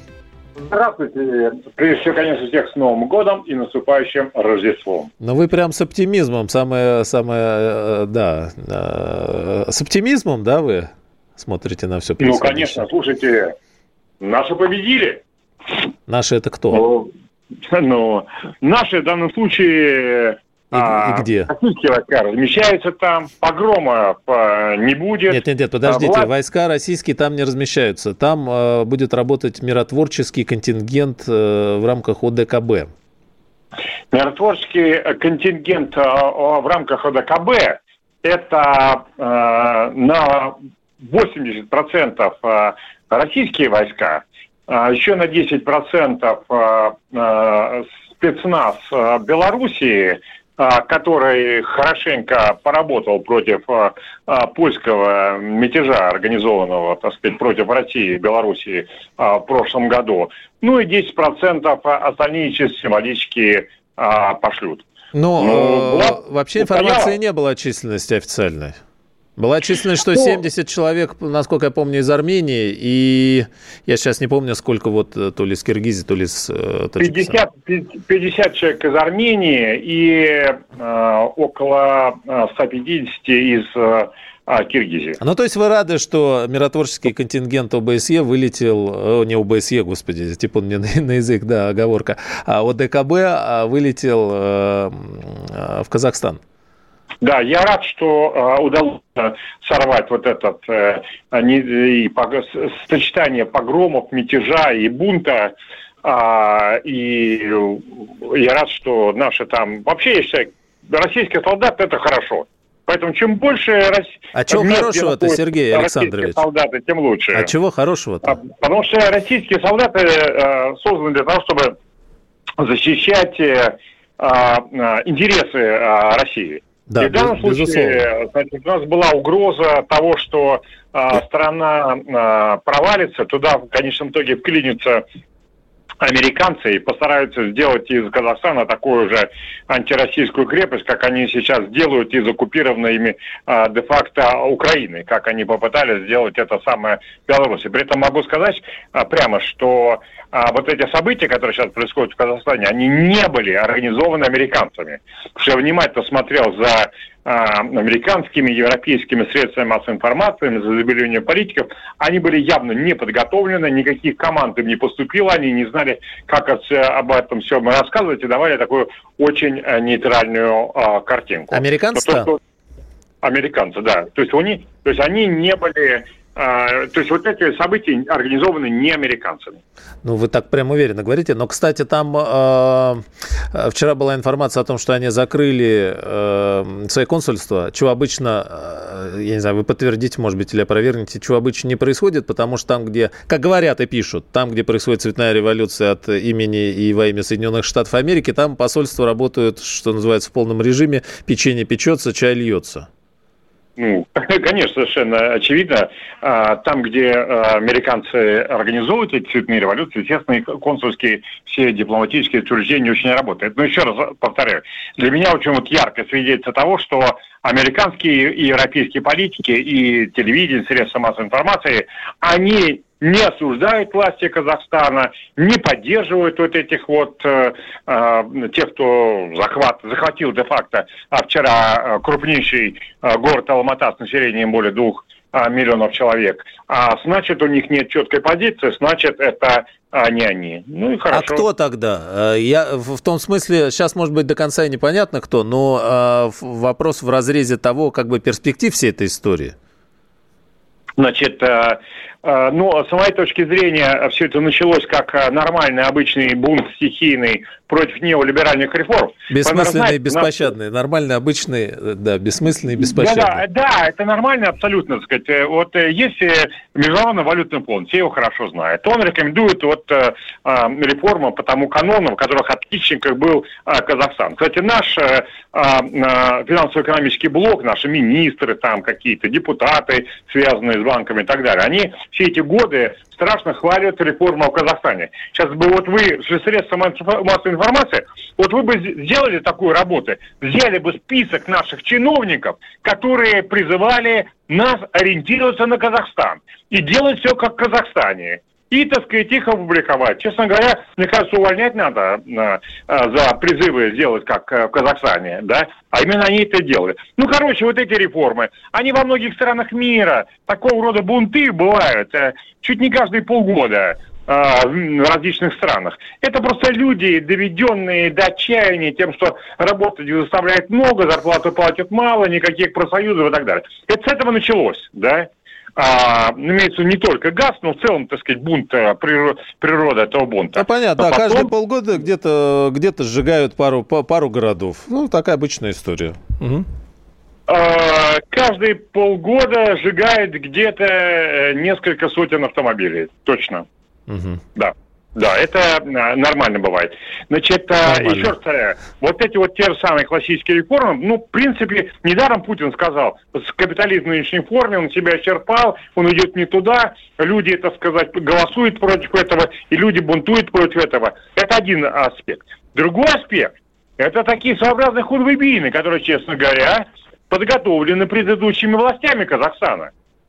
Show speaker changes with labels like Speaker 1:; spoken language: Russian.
Speaker 1: Здравствуйте. Прежде всего, конечно, всех с Новым годом и наступающим Рождеством.
Speaker 2: Ну, вы прям с оптимизмом, самое, самое, э, да, э, с оптимизмом, да, вы смотрите на все
Speaker 1: Ну, конечно, слушайте, наши победили.
Speaker 2: Наши это кто? Ну,
Speaker 1: Ну, наши в данном случае
Speaker 2: и, а, и где?
Speaker 1: Российские войска размещаются там, погрома а, не будет.
Speaker 2: Нет, нет, нет, подождите, а, войска российские там не размещаются. Там э, будет работать миротворческий контингент э, в рамках ОДКБ.
Speaker 1: Миротворческий контингент э, в рамках ОДКБ это э, на 80% э, российские войска, а еще на 10% э, э, спецназ Белоруссии, который хорошенько поработал против польского мятежа, организованного, так сказать, против России и Белоруссии в прошлом году. Ну и 10% остальные чисто символически пошлют.
Speaker 2: Но ну, была, вообще информации не было о численности официальной. Была численность, что 70 ну, человек, насколько я помню, из Армении, и я сейчас не помню, сколько вот э, то ли с Киргизии, то ли с
Speaker 1: э, 50, 50 человек из Армении и э, около 150 э, из э, а, Киргизии.
Speaker 2: Ну, то есть вы рады, что миротворческий контингент ОБСЕ вылетел, не ОБСЕ, господи, типа мне на, на язык, да, оговорка, а ОДКБ вылетел э, в Казахстан?
Speaker 1: Да, я рад, что э, удалось сорвать вот этот э, не, и, по, сочетание погромов, мятежа и бунта. Э, и я рад, что наши там... Вообще, я считаю, российские солдаты – это хорошо. Поэтому чем больше...
Speaker 2: А чего хорошего-то, Сергей Александрович?
Speaker 1: солдаты, тем лучше.
Speaker 2: А чего хорошего-то? А,
Speaker 1: потому что российские солдаты э, созданы для того, чтобы защищать э, э, интересы э, России. Да, и в данном случае значит, у нас была угроза того, что э, страна э, провалится, туда в конечном итоге вклинится американцы и постараются сделать из Казахстана такую же антироссийскую крепость, как они сейчас делают из оккупированной ими а, де-факто Украины, как они попытались сделать это самое Беларуси. При этом могу сказать а, прямо, что а, вот эти события, которые сейчас происходят в Казахстане, они не были организованы американцами. Я внимательно смотрел за американскими, европейскими средствами массовой информации, за забелением политиков, они были явно не подготовлены, никаких команд им не поступило, они не знали, как об этом всем рассказывать, и давали такую очень э, нейтральную а, картинку.
Speaker 2: Американцы? То, что...
Speaker 1: Американцы, да. То есть, они, то есть они не были а, то есть вот эти события организованы не американцами.
Speaker 2: Ну, вы так прям уверенно говорите. Но, кстати, там э, вчера была информация о том, что они закрыли э, свои консульства, чего обычно, э, я не знаю, вы подтвердите, может быть, или опровергнете, чего обычно не происходит, потому что там, где, как говорят и пишут, там, где происходит цветная революция от имени и во имя Соединенных Штатов Америки, там посольства работают, что называется, в полном режиме, печенье печется, чай льется.
Speaker 1: Ну, конечно, совершенно очевидно. А, там, где а, американцы организовывают эти цветные революции, естественно, их консульские все дипломатические учреждения очень работают. Но еще раз повторяю, для меня очень вот яркое свидетельство того, что американские и европейские политики и телевидение, средства массовой информации, они не осуждают власти Казахстана, не поддерживают вот этих вот э, э, тех, кто захват, захватил де-факто а вчера э, крупнейший э, город Алмата с населением более двух э, миллионов человек. А значит, у них нет четкой позиции, значит, это а не они. Ну и хорошо.
Speaker 2: А кто тогда? Я в том смысле, сейчас, может быть, до конца и непонятно кто, но вопрос в разрезе того, как бы перспектив всей этой истории.
Speaker 1: Значит, э, э, ну, с моей точки зрения, все это началось как э, нормальный, обычный бунт стихийный против неолиберальных реформ.
Speaker 2: Бессмысленный и беспощадный. Нас... Нормальный, обычный, да, бессмысленный и беспощадный.
Speaker 1: Да, да, да, это нормально абсолютно, так сказать. Вот есть Международный валютный фонд, все его хорошо знают. Он рекомендует вот реформу по тому канону, в которых отличниках был Казахстан. Кстати, наш финансово-экономический блок, наши министры там какие-то, депутаты, связанные с банками и так далее, они все эти годы страшно хвалят реформу в Казахстане. Сейчас бы вот вы, средства массовой информации, вот вы бы сделали такую работу, взяли бы список наших чиновников, которые призывали нас ориентироваться на Казахстан и делать все как в Казахстане и, так сказать, их опубликовать. Честно говоря, мне кажется, увольнять надо э, за призывы сделать, как э, в Казахстане, да, а именно они это делают. Ну, короче, вот эти реформы, они во многих странах мира, такого рода бунты бывают э, чуть не каждые полгода. А, в различных странах. Это просто люди, доведенные до отчаяния тем, что работать заставляет много, зарплату платят мало, никаких профсоюзов и так далее. Это с этого началось, да? а, имеется не только газ, но в целом, так сказать, бунт э, природа, природа этого бунта.
Speaker 2: А понятно, а потом... каждые полгода где-то где сжигают пару, пару городов. Ну, такая обычная история. Угу.
Speaker 1: А, каждые полгода сжигает где-то э, несколько сотен автомобилей. Точно. Угу. Да. Да, это а, нормально бывает. Значит, а, нормально. еще раз вот эти вот те же самые классические реформы, ну, в принципе, недаром Путин сказал, с капитализм в нынешней форме, он себя исчерпал, он идет не туда, люди, это сказать, голосуют против этого, и люди бунтуют против этого. Это один аспект. Другой аспект, это такие своеобразные хунвейбины, которые, честно говоря, подготовлены предыдущими властями Казахстана.